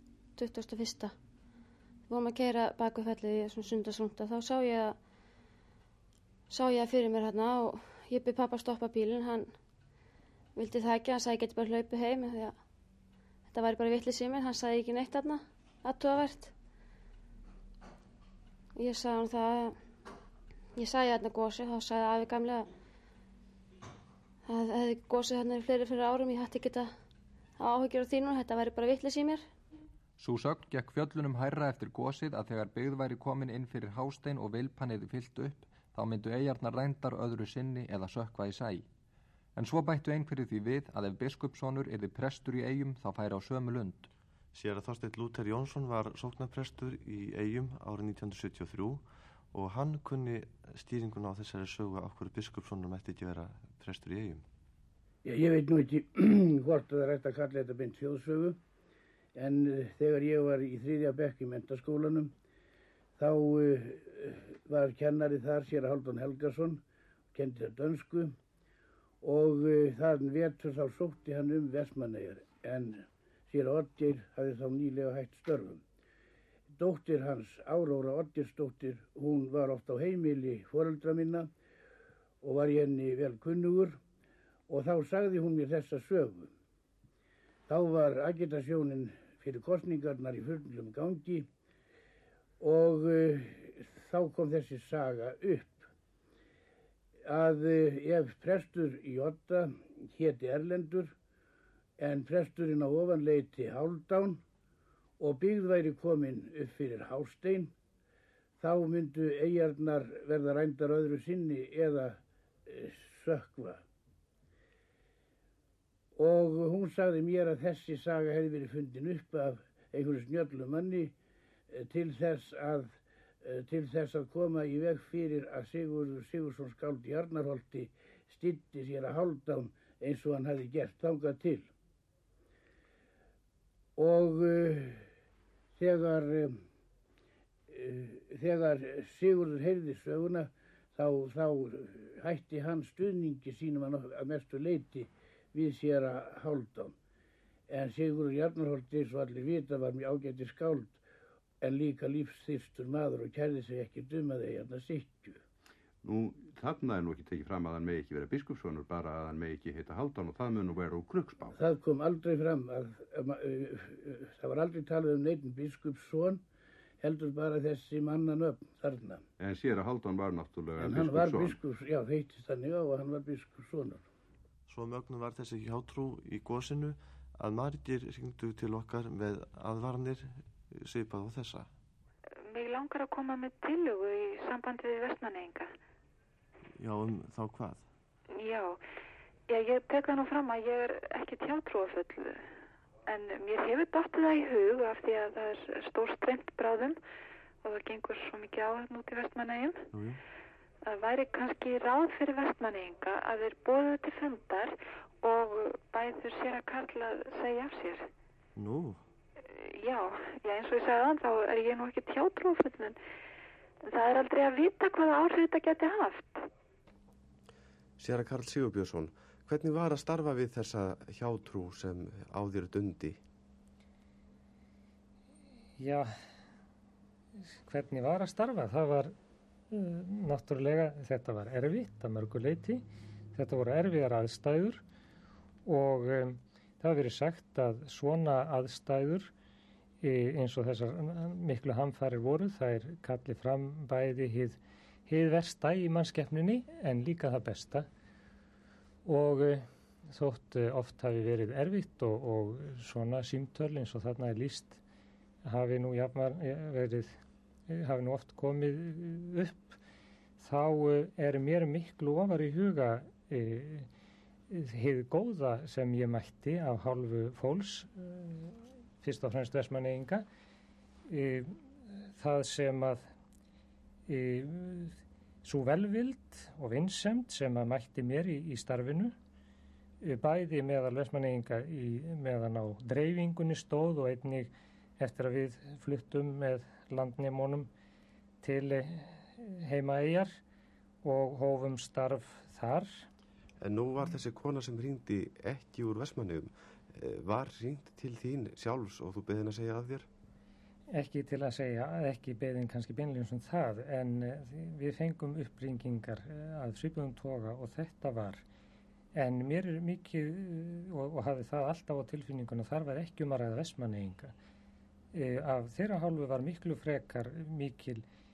21. Við vorum að keira baku fellið í svona sundarsrúnda. Þá sá ég að, sá ég að fyrir mér hérna og ég byrði pappa að stoppa bílinn. Hann vildi það ekki, hann sagði ég geti bara hlaupið heim þetta væri bara vittlið síminn. Hann sagði ekki neitt hérna, aðtúavert. Ég sagði hann það að, ég sagði hérna gósið, þá sagði afi gamlega það hefði gósið hérna fleiri fyrir árum, ég hætti ekki að áhugjur á þínu, þetta væri bara vittlis í mér. Svo sögn gekk fjöllunum hærra eftir gósið að þegar byggð væri komin inn fyrir hástein og vilpaniði fyllt upp, þá myndu eigarnar rændar öðru sinni eða sökva í sæ. En svo bættu einhverju því við að ef biskupssonur erði prestur í eigum þá færi á sömu lund. Sér að Þorstein Lúter Jónsson var sóknarprestur í eigum árið 1973 og hann kunni stýringuna á þessari sögu af hverju biskupssonum ætti ekki vera prestur í eigum. Ég, ég veit nú ekki hvort það er hægt að kalla þetta beint þjóðsögu en uh, þegar ég var í þriðja bekk í mentaskólanum þá uh, var kennari þar sér að Haldun Helgason kendi það dönsku og uh, þann vetur þá sótti hann um Vestmannegar en sér að Oddgeir hafði þá nýlega hægt störfum. Dóttir hans, Áróra Oddirsdóttir, hún var oft á heimili foreldra minna og var henni vel kunnugur og þá sagði hún mér þessa sögu. Þá var agitasjónin fyrir kostningarnar í fullum gangi og uh, þá kom þessi saga upp að uh, ef prestur í Otta héti Erlendur en presturinn á ofanleiti Háldán og byggð væri komin upp fyrir Hástein þá myndu eigarnar verða rændar öðru sinni eða uh, sökva og hún sagði mér að þessi saga hefði verið fundin upp af einhverju snjöllum manni til þess að til þess að koma í veg fyrir að Sigurður Sigursson skáld í Arnarholti stitti sér að hálfdán eins og hann hafi gert þangað til. Og uh, þegar uh, þegar Sigurður heyrði söguna þá, þá hætti hann stuðningi sínum að mestu leiti við sér að hálfdán. En Sigurður Jarnarholti, eins og allir vita, var mjög ágætti skáld en líka lífsþyrstur maður og kærði sig ekki dum að þeir hérna sittju. Nú, þarna er nú ekki tekið fram að hann megi ekki vera biskupssonur, bara að hann megi ekki heita Haldán og það mun nú vera úr kruksbá. Það kom aldrei fram að, að, að, að það var aldrei talað um neitin biskupsson, heldur bara þessi mannan upp þarna. En sér að Haldán var náttúrulega biskupsson. En hann var biskups, já, heitist þannig á að hann var biskupssonur. Svo mögnum var þessi hjátrú í gósinu að margir ringdu til okkar með aðvarnir svipað á þessa. Mér langar að koma með tillögu í sambandi við vestmanneinga. Já, um þá hvað? Já, já ég tek það nú fram að ég er ekki tjátrúafull en mér hefur dottið það í hug af því að það er stór streymt bráðum og það gengur svo mikið áhengn út í vestmanneigum. Jú, jú það væri kannski ráð fyrir vestmanninga að þeir bóðu til fundar og bæður sér að karla segja af sér. Nú? Já, já eins og ég sagði þann þá er ég nú ekki tjátrófull en það er aldrei að vita hvaða áhrif þetta geti haft. Sér að Karl Sigurbjörnsson, hvernig var að starfa við þessa hjátrú sem áðir dundi? Já, hvernig var að starfa? Það var náttúrulega þetta var erfitt að mörgu leiti þetta voru erfiðar aðstæður og um, það hefur verið sagt að svona aðstæður e, eins og þessar miklu hamfærir voru það er kallið fram bæði hið, hið versta í mannskeppninni en líka það besta. Og e, þótt e, oft hafi verið erfitt og, og svona símtöl eins og þarna er líst hafi nú jafnvar verið hafi nú oft komið upp þá er mér miklu ofar í huga e, hefur góða sem ég mætti af hálfu fólks e, fyrst og fremst vestmanneinga e, það sem að svo velvild og vinsemt sem að mætti mér í, í starfinu bæði meðal vestmanneinga meðan á dreifingunni stóð og einnig eftir að við fluttum með landnemónum til heimaæjar og hófum starf þar. En nú var þessi kona sem ringdi ekki úr Vestmannum, var ringt til þín sjálfs og þú beðin að segja að þér? Ekki til að segja, ekki beðin kannski beinlega sem það, en við fengum uppringingar að svipuðum toga og þetta var. En mér er mikið, og, og hafi það alltaf á tilfinninguna, þar var ekki um að ræða Vestmanneinga. E, af þeirra hálfu var miklu frekar mikil